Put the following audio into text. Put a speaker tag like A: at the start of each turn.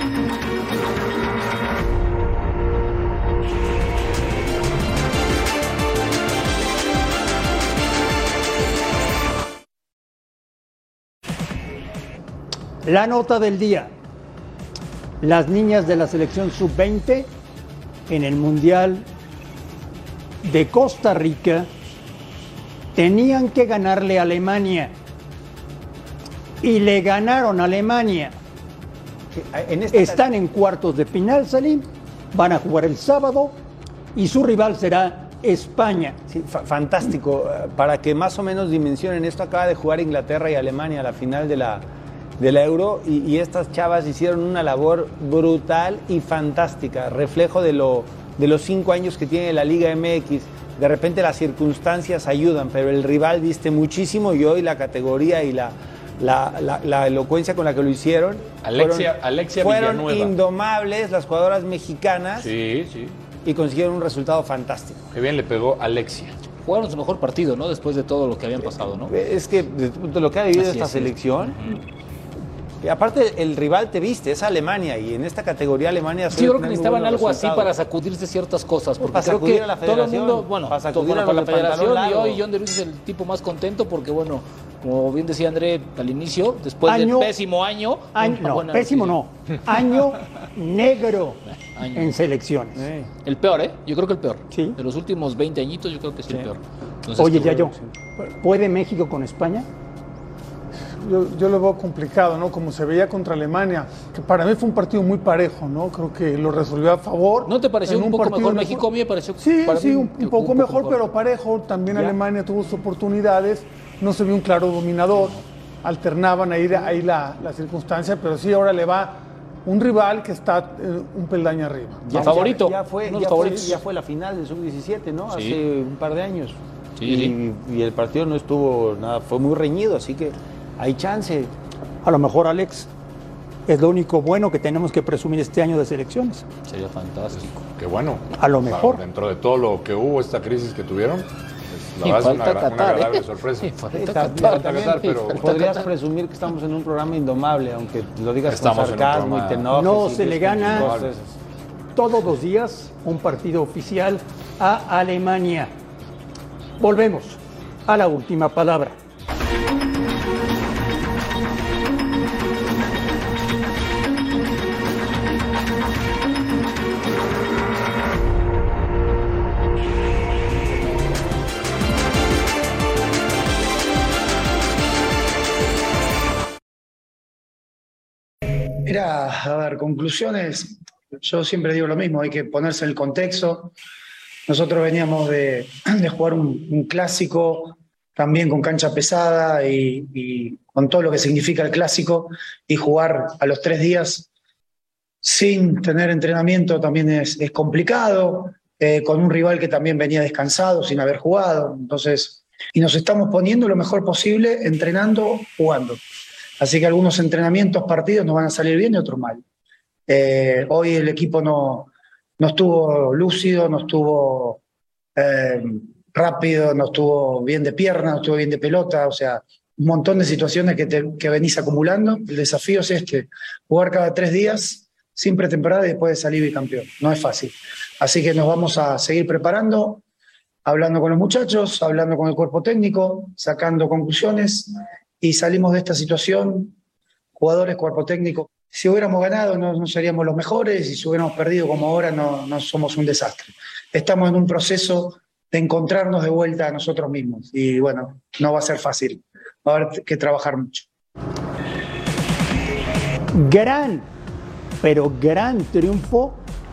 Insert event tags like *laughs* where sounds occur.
A: La nota del día. Las niñas de la selección sub-20 en el Mundial de Costa Rica tenían que ganarle a Alemania. Y le ganaron a Alemania. Están en cuartos de final, Salim. Van a jugar el sábado y su rival será España.
B: Sí, fa- fantástico. Eh, Para que más o menos dimensionen esto, acaba de jugar Inglaterra y Alemania la final de la, de la Euro y, y estas chavas hicieron una labor brutal y fantástica, reflejo de, lo, de los cinco años que tiene la Liga MX. De repente las circunstancias ayudan, pero el rival viste muchísimo y hoy la categoría y la, la, la- la elocuencia con la que lo hicieron.
C: Alexia-
B: fueron,
C: Alexia
B: fueron
C: Villanueva.
B: indomables las jugadoras mexicanas
C: Sí, sí.
B: y consiguieron un resultado fantástico.
C: Qué bien le pegó Alexia.
D: Jugaron su mejor partido, ¿no? Después de todo lo que habían pasado, ¿no?
B: Eh, Es que de de lo que ha vivido
D: Así
B: esta
D: es, sí.
B: selección. Y aparte, el rival te viste, es Alemania, y en esta categoría Alemania.
D: Sí,
B: suele
D: yo
B: tener
D: creo que
B: muy
D: necesitaban
B: buenos
D: algo así
B: resultados.
D: para sacudirse ciertas cosas, porque
B: Para
D: creo
B: sacudir
D: que
B: a la
D: todo el
B: federación,
D: mundo, bueno,
B: para
D: todo-
B: sacudir a
D: bueno,
B: los
D: con la
B: de pantalón
D: federación y
B: largo.
D: hoy John de Luis es el tipo más contento porque bueno, como bien decía André al inicio, después
A: Año-
D: del pésimo año,
A: Año-
D: una
A: no,
D: Ah, buena
A: pésimo no.
D: noticia. *laughs*
A: Año negro
D: Año.
A: en selecciones.
D: El peor, ¿eh? Yo creo que el peor. De los últimos 20 añitos, yo creo que es el peor. Entonces,
A: Oye,
D: qué
A: ya yo,
D: bueno,
A: ¿puede México con España?
E: yo, yo lo veo complicado, ¿no? Como se veía contra Alemania, que para mí fue un partido muy parejo, ¿no? Creo que lo resolvió a favor.
D: ¿No te pareció
E: En
D: un, poco
E: partido
D: mejor
E: en el-
D: México? A mí me pareció
E: Sí,
D: para
E: sí,
D: mí
E: un,
D: que
E: un
D: jugó
E: poco mejor, pero parejo. También
D: Ya.
E: Alemania tuvo sus oportunidades. No se vio un claro dominador. Alternaban ahí, ahí la, la circunstancia, pero sí ahora le va un rival que está eh, un peldaño arriba.
B: Ya,
E: Vamos a ver.
B: Ya, fue, ya, Fue, ya fue la final del sub-17, ¿no?
E: Sí.
B: Hace un par de años.
E: Sí,
B: y, y el partido no estuvo nada, fue muy reñido, así que hay chance.
A: A lo mejor, Alex, es lo único bueno que tenemos que presumir este año de selecciones.
D: Sería fantástico.
C: Pues, Qué bueno.
A: A lo
C: O sea,
A: mejor.
C: dentro de todo lo que hubo, esta crisis que tuvieron, pues, la
B: Y
C: verdad es una,
B: falta
C: gra- una
B: Qatar, ¿eh?
C: agradable sorpresa.
B: Sí, falta
C: Sí,
B: Qatar,
C: falta
B: también,
C: Qatar,
B: sí,
C: pero
B: falta Podrías Qatar. presumir que estamos en un programa indomable, aunque lo digas
C: Estamos
B: con
C: en un
B: sarcasmo y
C: programa-
B: te enojes.
A: No
B: y
A: se le
B: dices
A: gana.
B: cosas de esas.
A: Todos los días un partido oficial a Alemania. Volvemos a la última palabra.
F: Mira, a ver, conclusiones. Yo siempre digo lo mismo, hay que ponerse en el contexto. Nosotros veníamos de, de jugar un, un clásico, también con cancha pesada y, y con todo lo que significa el clásico, y jugar a los tres días sin tener entrenamiento también es, es complicado, eh, con un rival que también venía descansado, sin haber jugado. Entonces, y nos estamos poniendo lo mejor posible, entrenando, jugando. Así que algunos entrenamientos, partidos nos van a salir bien y otros mal. Eh, hoy el equipo no, no estuvo lúcido, no estuvo eh, rápido, no estuvo bien de pierna, no estuvo bien de pelota, o sea, un montón de situaciones que, te- que venís acumulando. El desafío es este, jugar cada tres días sin pretemporada y después de salir bicampeón. No es fácil. Así que nos vamos a seguir preparando, hablando con los muchachos, hablando con el cuerpo técnico, sacando conclusiones y salimos de esta situación jugadores, cuerpo técnico. Si hubiéramos ganado no, no seríamos los mejores y si hubiéramos perdido como ahora no, no somos un desastre. Estamos en un proceso de encontrarnos de vuelta a nosotros mismos y bueno, no va a ser fácil. Va a haber que trabajar mucho.
A: Gran, pero gran triunfo